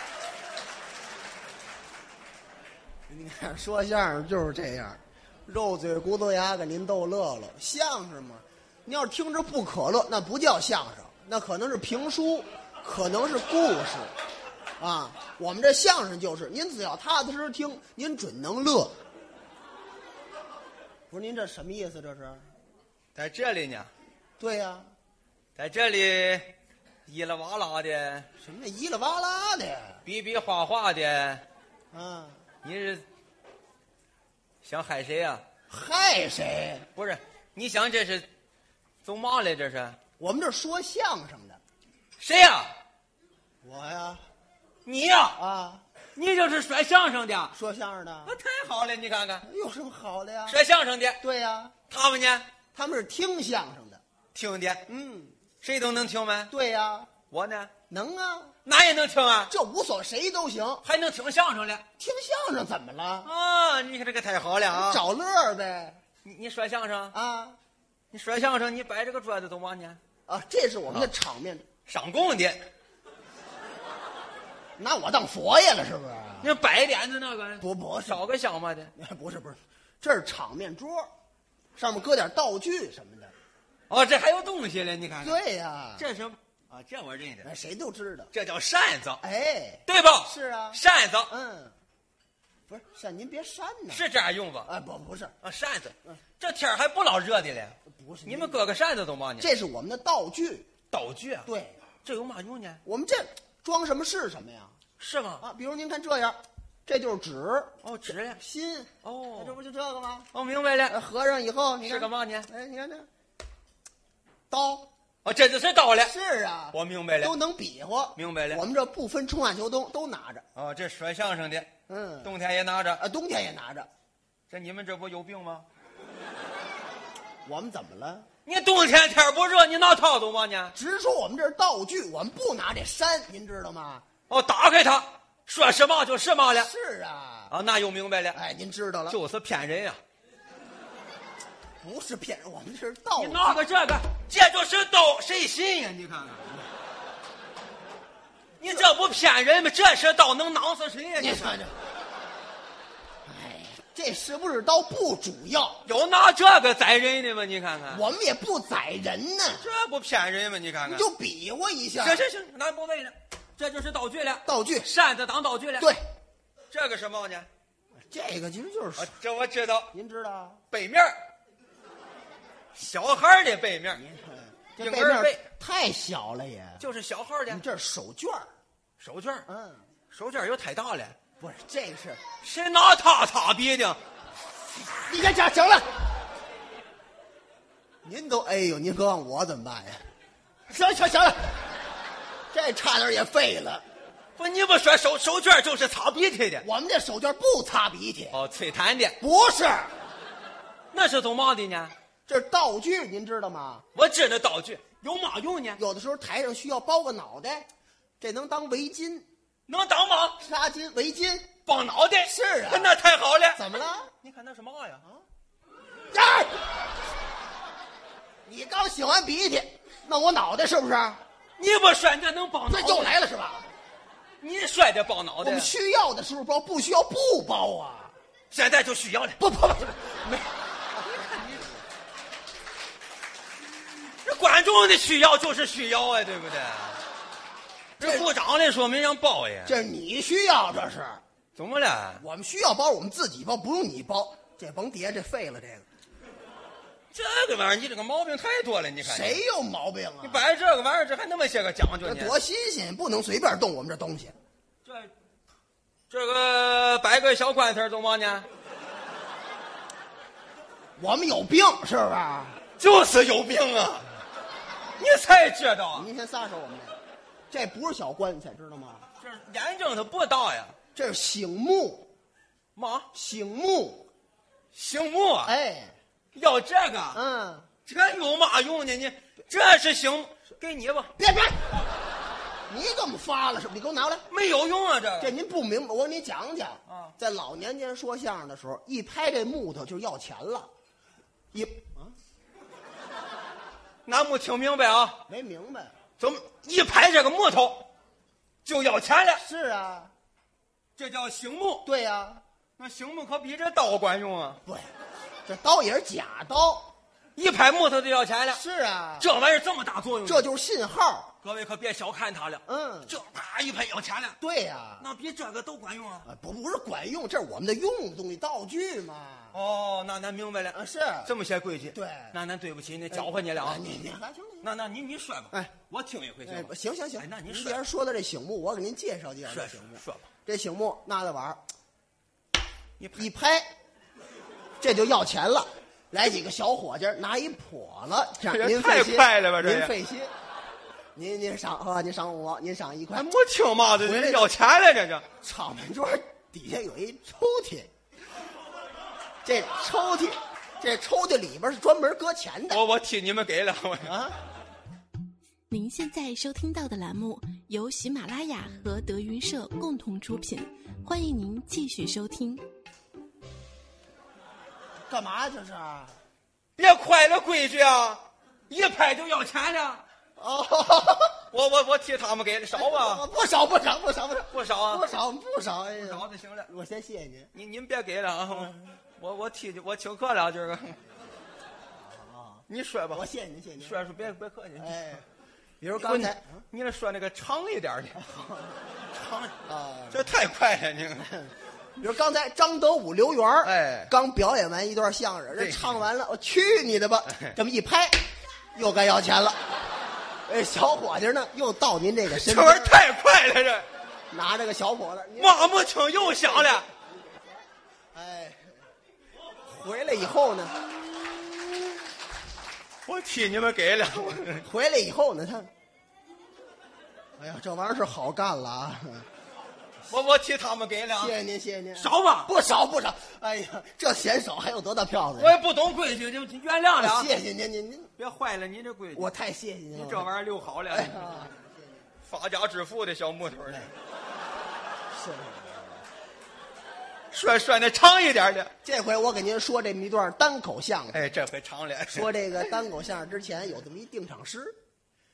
你看说相声就是这样，肉嘴骨头牙给您逗乐了。相声嘛，你要是听着不可乐，那不叫相声，那可能是评书，可能是故事，啊，我们这相声就是，您只要踏踏实实听，您准能乐。不是您这什么意思？这是？在这里呢，对呀、在这里，咿啦哇啦的，什么一啦哇啦的呀？比比划划的，啊，你是想害谁呀、害谁？不是，你想这是走嘛嘞？这是我们这说相声的，谁呀、我呀，你呀、啊，你就是说相声的，说相声的那太好了！你看看，有什么好的呀？说相声的，对呀、他们呢，他们是听相声的。听的，嗯，谁都能听吗？对呀、我呢，能啊，哪也能听啊，这无所谁都行。还能听相声了听相声怎么了？啊！你看这个太好了啊！找乐儿呗。你你说相声，啊你说相声，你摆这个桌子走嘛呢？啊，这是我们的场面，上供的，拿我当佛爷了是不是？那摆点子那个，不不是少个香嘛的。 不是不是，这是场面桌，上面搁点道具什么的。哦，这还有东西嘞，你看看，对呀、这什么啊？这我认哎得，谁都知道。这叫扇子，哎，对吧？是啊扇子嗯，不是扇您别扇呐。是这样用吧？啊，不不是啊，扇子，这天儿还不老热的嘞。不是，你们搁个扇子走嘛呢？这是我们的道具。道具啊，对，这有嘛用呢？我们这装什么是什么呀？是吗？啊，比如您看这样，这就是纸、哦，纸嘞。心，哦这不就这个吗？哦，明白呃了，合上以后，你看是个嘛呢？哎，你看这刀哦，这就是刀了。是啊，我明白了都。能比划，明白了我们这不分春夏秋冬，都拿着，哦，这说相声的，嗯，冬天也拿着。啊，冬天也拿着。这你们这不有病吗？我们怎么了？你冬天天儿不热，你拿套走嘛呢？直说我们这是道具，我们不拿这山，您知道吗？哦，打开它，说什么就是嘛了。是啊，啊，那又明白了，哎，您知道了，就是骗人呀、不是骗人，我们这是道你具。拿个这个，这就是刀，谁信呀、你看看，你这不骗人吗？这是刀，能囊死谁呀、你你看这，哎，这是不是刀不主要？有拿这个宰人的吗？你看看，我们也不宰人呢，这不骗人吗？你看你看，就比划一下。行行行，咱不问了，这就是道具了，道具，扇子当道具了。对，，这个什么呢？这个其实就是啊，这我知道，您知道啊，背面儿小孩儿的背面儿您看婴这儿背面背太小了也，就是小号的你这是手绢儿手绢儿，嗯，手绢儿有太大了，不是这是，谁拿它擦鼻涕？你看这行了，您都哎呦，您可让我怎么办呀？行行行了，这差点也废了。不，你不说手手绢儿就是擦鼻涕的？我们这手绢不擦鼻涕，哦，吹痰的，不是，那是走嘛的呢？这是道具，您知道吗？我知道道具有嘛用呢？有的时候台上需要包个脑袋，这能当围巾、能当吗？纱巾、围巾。绑脑袋是啊那太好了。怎么啊了？你看那是嘛呀？哎，你刚擤完鼻涕，弄我脑袋是不是？你不说那能绑这脑又袋？来了是吧？你说的绑脑我袋啊们，需要的时候包，不需要不包啊！现在就需要了。不不不，没这观众的需要就是需要啊，对不对？这鼓掌的说明让包呀？这是你需要，这是怎么了？我们需要包，我们自己包，不用你包。这甭叠，这废了这个，这个玩意儿你这个毛病太多了，你看谁有毛病你啊？摆这个玩意儿，这还那么些个讲究这呢？多新鲜，不能随便动我们这东西。这这个摆个小棺材儿怎么呢？我们有病是不是？就是有病啊！你才知道啊，您先撒手，我们这这不是小棺材，知道吗？这眼睛它不大呀，这是醒目，妈，醒目，醒目啊！哎，要这个，嗯。这有嘛用呢？你这是醒，给你吧，别别，你怎么发了？是不是？你给我拿过来。没有用啊，这个。这您不明白，我给你讲讲啊在老年间说相声的时候，一拍这木头就要钱了，一啊，南木听明白啊，没明白。怎么一排这个木头就要钱了？是啊，这叫醒木。对呀、那醒木可比这刀管用啊！对，这刀也是假刀。一排木头就要钱了，是啊，这玩意儿这么大作用，啊这就是信号。各位可别小看它了。嗯，这啪一排要钱了，对呀、那比这个都管用啊！啊，不不是管用，这是我们的用东西道具嘛。哦，那咱明白了，啊，是这么些规矩。对哎那咱对不起，那搅和你了啊！你你还行行那那您您说吧，哎，我听一回行吗哎，？行行行哎，那您您既说然说到这醒木，我给您介绍介绍说这说醒木。说吧，这醒木那的玩意儿，一拍一拍，这就要钱了。来几个小伙计儿拿一笸了，这这样也您费哎太心，快了吧这也您费心，您您赏啊，您赏五毛，您赏一块还。哎没听嘛？这回来这要钱了，这这草莓桌底下有一抽屉，这抽屉，这抽屉里边是专门搁钱的我我替你们给了我。啊。您现在收听到的栏目由喜马拉雅和德云社共同出品，欢迎您继续收听。干嘛呀这是？啊别快了规矩啊！一拍就要钱了，哦，我我我替他们给了 少啊 吧？不少不少不少不少不少啊不少不少哎少呀！就行了。我先谢谢您。您您别给了啊！我我替我请客了啊，今儿个。你说吧我，谢谢您，谢谢您。说说别别客气。哎，比如刚才哎不你你得说那个长一点儿的，长啊，这太快了，你比如刚才张德武、刘源儿哎刚表演完一段相声，人对哎唱完了，我去你的吧！这么一拍，又该要钱了。哎，小伙计呢，又到您这个身这边玩意儿儿，太快了，这拿着个小伙子，您妈木听又响了。哎，回来以后呢，我替你们给了，我回来以后呢，他，哎呀，这玩意儿是好干了啊！我我替他们给了啊谢，谢您，谢谢您。少吧？不少不少，哎呀，这嫌少还有多大票子我也呀？不懂规矩，就原谅了啊。谢谢您，您您，别坏了您这规矩。我太谢谢您你了。这玩意儿溜好了，哎啊，发家致富的小木头呢？哎是是。说说那长一点的。这回我给您说这么一段单口相声。哎，这回长了。说这个单口相声之前有这么一定场诗：